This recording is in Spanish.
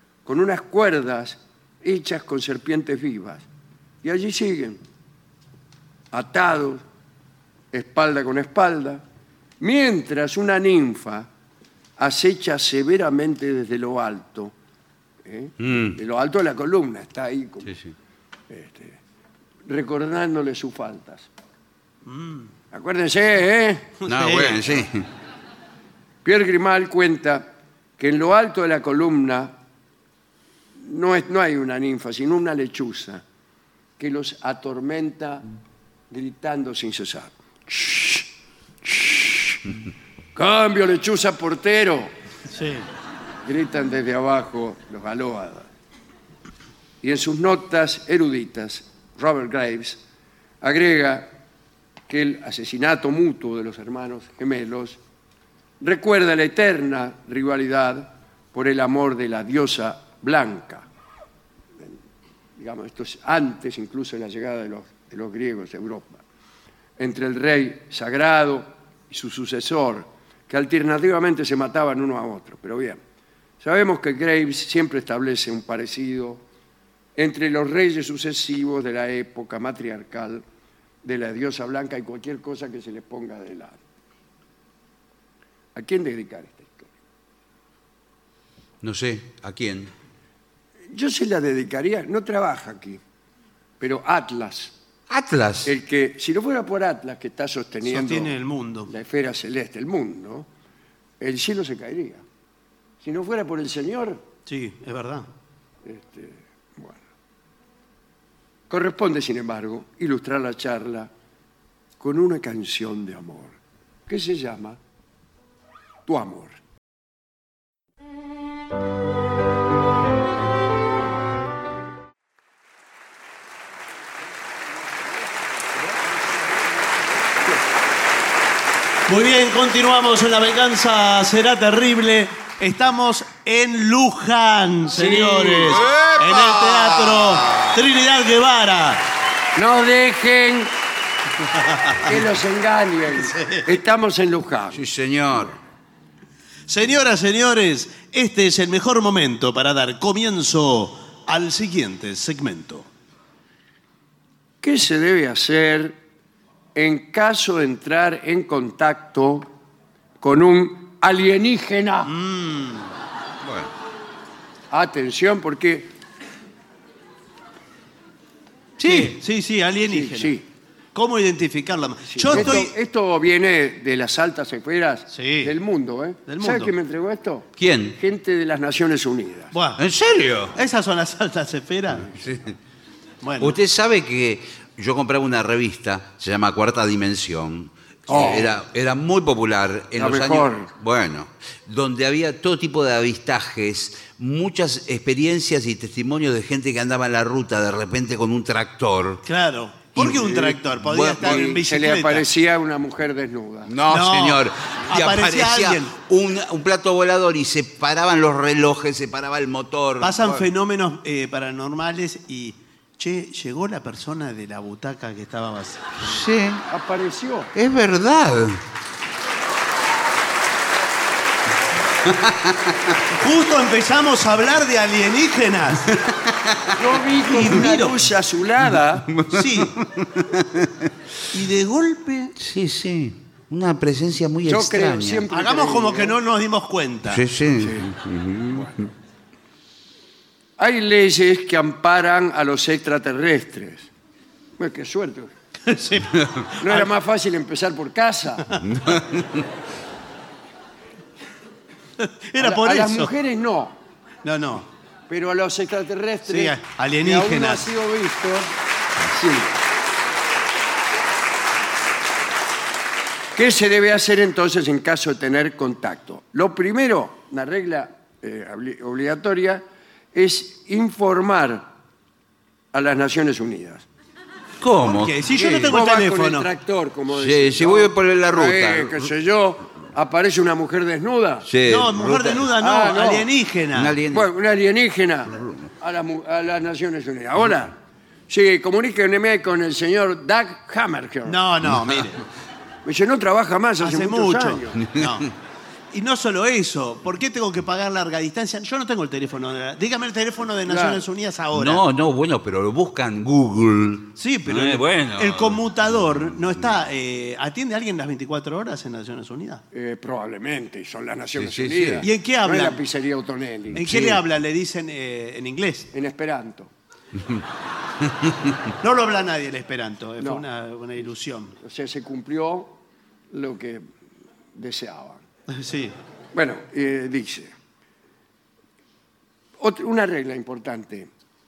con unas cuerdas hechas con serpientes vivas. Y allí siguen, atados, espalda con espalda, mientras una ninfa acecha severamente desde lo alto, ¿eh? Mm. de lo alto de la columna, está ahí como este, Sí, sí. recordándole sus faltas. Acuérdense, ¿eh? No, bueno, sí. Pierre Grimal cuenta que en lo alto de la columna no, es- no hay una ninfa, sino una lechuza que los atormenta gritando sin cesar. Shh, shh. Cambio, lechuza portero, Sí. gritan desde abajo los alóadas. Y en sus notas eruditas, Robert Graves agrega que el asesinato mutuo de los hermanos gemelos recuerda la eterna rivalidad por el amor de la diosa blanca. Digamos, esto es antes incluso de la llegada de los, de los griegos a Europa, entre el rey sagrado y su sucesor, que alternativamente se mataban uno a otro. Pero bien, sabemos que Graves siempre establece un parecido entre los reyes sucesivos de la época matriarcal de la diosa blanca y cualquier cosa que se les ponga adelante. ¿A quién dedicar esta historia? No sé, ¿a quién? Yo se la dedicaría, no trabaja aquí, pero Atlas, Atlas. el que, si no fuera por Atlas, que está sosteniendo Sostiene el mundo. la esfera celeste, el mundo, el cielo se caería. Si no fuera por el Señor, Sí, es verdad. este, bueno. Corresponde, sin embargo, ilustrar la charla con una canción de amor que se llama Tu amor. Muy bien, continuamos en La Venganza Será Terrible. Estamos en Luján, señores. En el Teatro Trinidad Guevara. No dejen que los engañen. Estamos en Luján. Sí, señor. Señoras, señores, este es el mejor momento para dar comienzo al siguiente segmento. ¿Qué se debe hacer en caso de entrar en contacto con un alienígena? Bueno. Atención, porque Sí, sí, sí, alienígena. sí. ¿Cómo identificarla? Yo esto, estoy. esto viene de las altas esferas Sí. del mundo. ¿eh? Del ¿Sabe mundo. quién me entregó esto? ¿Quién? Gente de las Naciones Unidas. Buah, ¿En serio? esas son las altas esferas. Sí. Bueno, Usted sabe que yo compraba una revista, se llama Cuarta Dimensión. Oh. Era, era muy popular en La los mejor. años. Bueno, donde había todo tipo de avistajes, muchas experiencias y testimonios de gente que andaba en la ruta de repente con un tractor. claro. ¿Por qué un tractor? Podía bueno, estar en Y se le bicicleta. aparecía una mujer desnuda. No, No, señor. Y aparecía alguien. un, un plato volador y se paraban los relojes, se paraba el motor. Pasan Bueno, fenómenos eh, paranormales y. Che, llegó la persona de la butaca que estaba vacía. Sí, Apareció. es verdad. Justo empezamos a hablar de alienígenas. Yo vi con una miro. luz azulada. Sí. Y de golpe. Sí, sí. Una presencia muy Yo extraña. creo siempre. Hagamos creí, como ¿eh? que no nos dimos cuenta. Sí, sí. Hay leyes que amparan a los extraterrestres. Pues qué suerte. Sí. ¿No era más fácil empezar por casa? Era a, por a eso. las mujeres no, No, no. pero a los extraterrestres. Sí, a- alienígenas. que aún no ha sido visto. sí. ¿Qué se debe hacer entonces en caso de tener contacto? Lo primero, una regla eh, obli- obligatoria, es informar a las Naciones Unidas. ¿Cómo? Que si yo no Sí, tengo el vos vas Con teléfono. el tractor, como Sí, decís, sí, voy por la ruta. Eh, qué sé yo, aparece una mujer desnuda. Sí, No, mujer ruta- desnuda no, Ah, no. alienígena. Un alien- Bueno, una alienígena a, la mu- a las Naciones Unidas. Hola. Sí, comuníquenme con el señor Doug Hammerker. No, no, mire. Me dice, no trabaja más hace, Hace muchos mucho. años. No. Y no solo eso, ¿por qué tengo que pagar larga distancia? Yo no tengo el teléfono. de la- Dígame el teléfono de Naciones Claro. Unidas ahora. No, no, bueno, pero lo buscan Google. Sí, pero No es el, bueno. el conmutador no está. eh, ¿Atiende alguien las 24 horas en Naciones Unidas? Eh, probablemente, son las Naciones Sí, sí, sí. Unidas. ¿Y en qué No es hablan? la pizzería Otonelli. ¿En qué le habla? Le dicen eh, en inglés. En Esperanto. No lo habla nadie el esperanto. eh, No. Fue una, una ilusión. O sea, se cumplió lo que deseaban. Sí. Bueno, eh, dice, ot- una regla importante,